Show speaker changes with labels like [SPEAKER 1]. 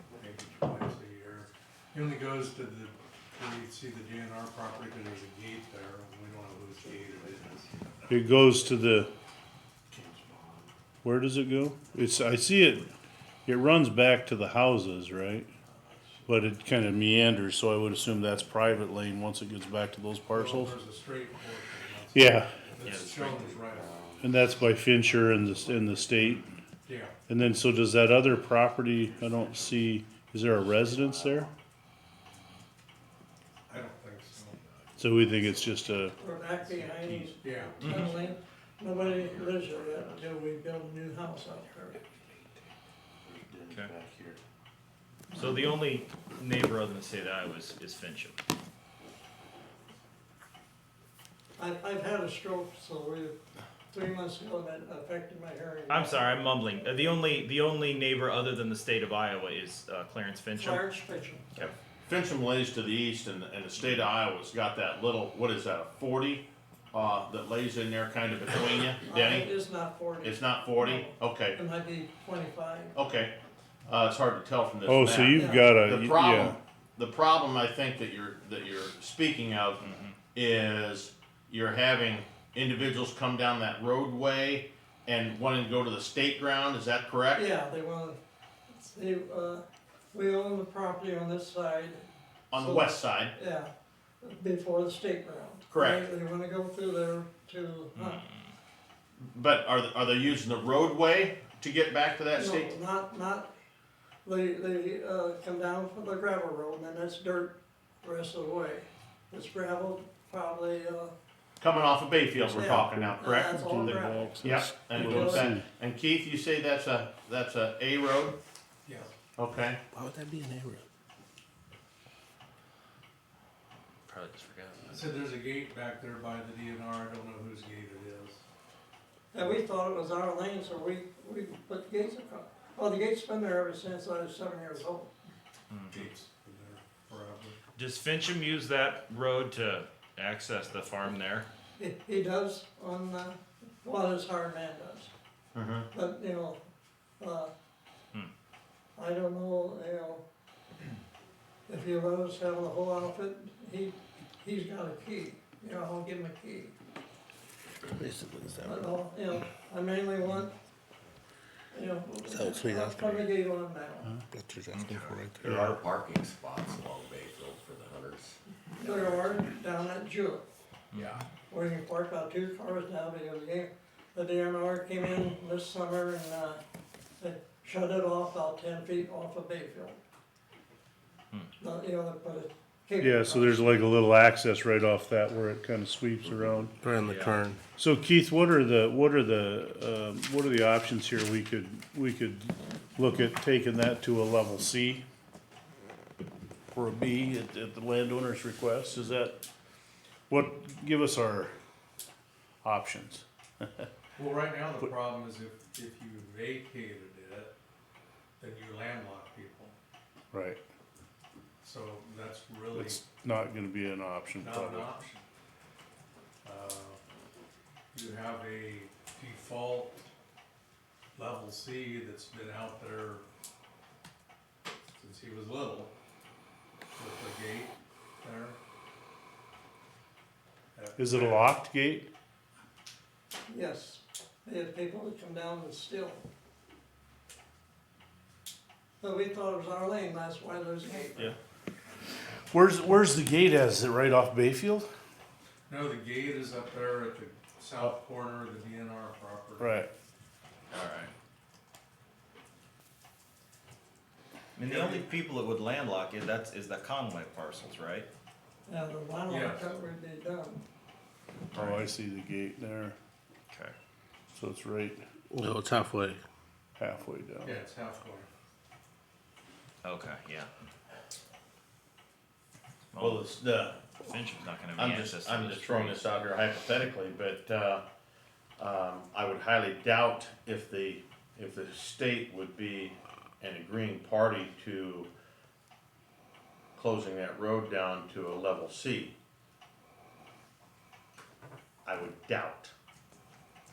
[SPEAKER 1] maybe twice a year. He only goes to the, where you see the DNR property, cause there's a gate there, and we don't know whose gate it is.
[SPEAKER 2] It goes to the. Where does it go? It's I see it. It runs back to the houses, right? But it kind of meanders, so I would assume that's private lane once it gets back to those parcels.
[SPEAKER 1] There's a straight portion.
[SPEAKER 2] Yeah,
[SPEAKER 1] That's shown as right,
[SPEAKER 2] and that's by Fincher and the and the state.
[SPEAKER 1] yeah,
[SPEAKER 2] And then so does that other property? I don't see. Is there a residence there?
[SPEAKER 1] I don't think so,
[SPEAKER 2] So we think it's just a.
[SPEAKER 3] We're back behind these
[SPEAKER 1] yeah.
[SPEAKER 3] tunneling, nobody lives there yet until we build a new house out there.
[SPEAKER 4] So the only neighbor other than St. I was is Fincham.
[SPEAKER 3] I, I've had a stroke, so we, three months ago, and that affected my hearing.
[SPEAKER 4] I'm sorry, I'm mumbling. Uh, The only the only neighbor other than the state of Iowa is uh, Clarence Fincham.
[SPEAKER 3] Fire special.
[SPEAKER 4] Okay.
[SPEAKER 5] Fincham lays to the east, and, and the state of Iowa's got that little, what is that, a 40 uh, that lays in there kind of between you, Denny?
[SPEAKER 3] It's Uh, not forty,
[SPEAKER 5] It's not 40? Okay.
[SPEAKER 3] it might be twenty-five.
[SPEAKER 5] Okay. Uh, it's hard to tell from this.
[SPEAKER 2] Oh,
[SPEAKER 5] map.
[SPEAKER 2] so you've got a
[SPEAKER 5] the problem.
[SPEAKER 2] yeah.
[SPEAKER 5] The problem I think that you're that you're speaking of is you're having individuals come down that roadway and wanting to go to the state ground. Is that correct?
[SPEAKER 3] Yeah, they want, they, uh, we own the property on this side,
[SPEAKER 5] On the
[SPEAKER 3] So-
[SPEAKER 5] west side.
[SPEAKER 3] yeah, before the state ground.
[SPEAKER 5] Correct.
[SPEAKER 3] They, they wanna go through there to, huh,
[SPEAKER 5] But are are they using the roadway to get back to that
[SPEAKER 3] No,
[SPEAKER 5] state?
[SPEAKER 3] not, not, they, they, uh, come down from the gravel road, and that's dirt the rest of the way. It's gravel, probably, uh,
[SPEAKER 5] Coming off of Bayfield, we're
[SPEAKER 3] Yeah.
[SPEAKER 5] talking now, correct?
[SPEAKER 2] Uh,
[SPEAKER 3] That's all gravel.
[SPEAKER 5] Yep. And, it goes back. and Keith, you say that's a that's a A road.
[SPEAKER 1] Yeah,
[SPEAKER 5] Okay.
[SPEAKER 6] Why would that be an error?
[SPEAKER 4] Probably just forgot.
[SPEAKER 1] I said there's a gate back there by the DNR, I don't know whose gate it is.
[SPEAKER 3] and we thought it was our lane, so we, we put the gates across. Well, the gate's been there ever since I was seven years old.
[SPEAKER 1] Gates been there forever.
[SPEAKER 4] Does Fincham use that road to access the farm there?
[SPEAKER 3] He, he does on, uh, well, his hard man does,
[SPEAKER 6] Mm-hmm.
[SPEAKER 5] Mhm.
[SPEAKER 3] but, you know, uh, I don't know, you know, if he let us have the whole outfit, he, he's got a key, you know, I'll give him a key.
[SPEAKER 6] Basically, is that
[SPEAKER 3] But, I'll- you know, I mainly want, you know,
[SPEAKER 6] So, so he's
[SPEAKER 3] I'll
[SPEAKER 6] asking
[SPEAKER 3] put the
[SPEAKER 6] me.
[SPEAKER 3] gate on now.
[SPEAKER 6] That's what he's asking for right there.
[SPEAKER 7] There are parking spots along Bayfield for the hunters.
[SPEAKER 3] There are down at Jewett,
[SPEAKER 4] Hmm.
[SPEAKER 7] Yeah.
[SPEAKER 3] where you can park about two cars now because the, the DNR came in this summer and, uh, they shut it off about ten feet off of Bayfield. But, you know, they put a. cable
[SPEAKER 2] Yeah, so
[SPEAKER 3] across.
[SPEAKER 2] there's like a little access right off that where it kind of sweeps around.
[SPEAKER 6] Around the
[SPEAKER 4] Yeah.
[SPEAKER 6] turn.
[SPEAKER 2] So Keith, what are the, what are the, um, what are the options here? We could, we could look at taking that to a level C? Or a B at, at the landowner's request, is that, what, give us our options.
[SPEAKER 1] Well, right now, the problem is if, if you vacated it, then you landlock people,
[SPEAKER 2] Right.
[SPEAKER 1] so that's really
[SPEAKER 2] It's not gonna be an option
[SPEAKER 1] not an
[SPEAKER 2] probably.
[SPEAKER 1] option. Uh, You have a default level C that's been out there since he was little, with the gate there.
[SPEAKER 2] Is it a locked gate?
[SPEAKER 3] Yes, they had people that come down and steal. But we thought it was our lane, that's why there's a gate.
[SPEAKER 4] Yeah.
[SPEAKER 2] Where's, where's the gate at? Is it right off Bayfield?
[SPEAKER 1] No, the gate is up there at the south corner of the DNR property.
[SPEAKER 2] Right.
[SPEAKER 4] All right. I mean, the only people that would landlock it that's is the Conway parcels, right?
[SPEAKER 3] Now, the vinyl
[SPEAKER 1] Yeah.
[SPEAKER 3] would be done.
[SPEAKER 2] Oh, I see the gate there,
[SPEAKER 4] Okay.
[SPEAKER 2] so it's right
[SPEAKER 6] No, it's halfway.
[SPEAKER 2] halfway down.
[SPEAKER 1] Yeah, it's halfway.
[SPEAKER 4] Okay. Yeah.
[SPEAKER 5] Well,
[SPEAKER 4] Well,
[SPEAKER 5] it's the
[SPEAKER 4] Fincham's not going to be
[SPEAKER 5] I'm
[SPEAKER 4] access.
[SPEAKER 5] just,
[SPEAKER 4] to
[SPEAKER 5] I'm
[SPEAKER 4] the
[SPEAKER 5] just throwing
[SPEAKER 4] street.
[SPEAKER 5] this out here hypothetically, but, uh, um, I would highly doubt if the, if the state would be an agreeing party to closing that road down to a level C. I would doubt.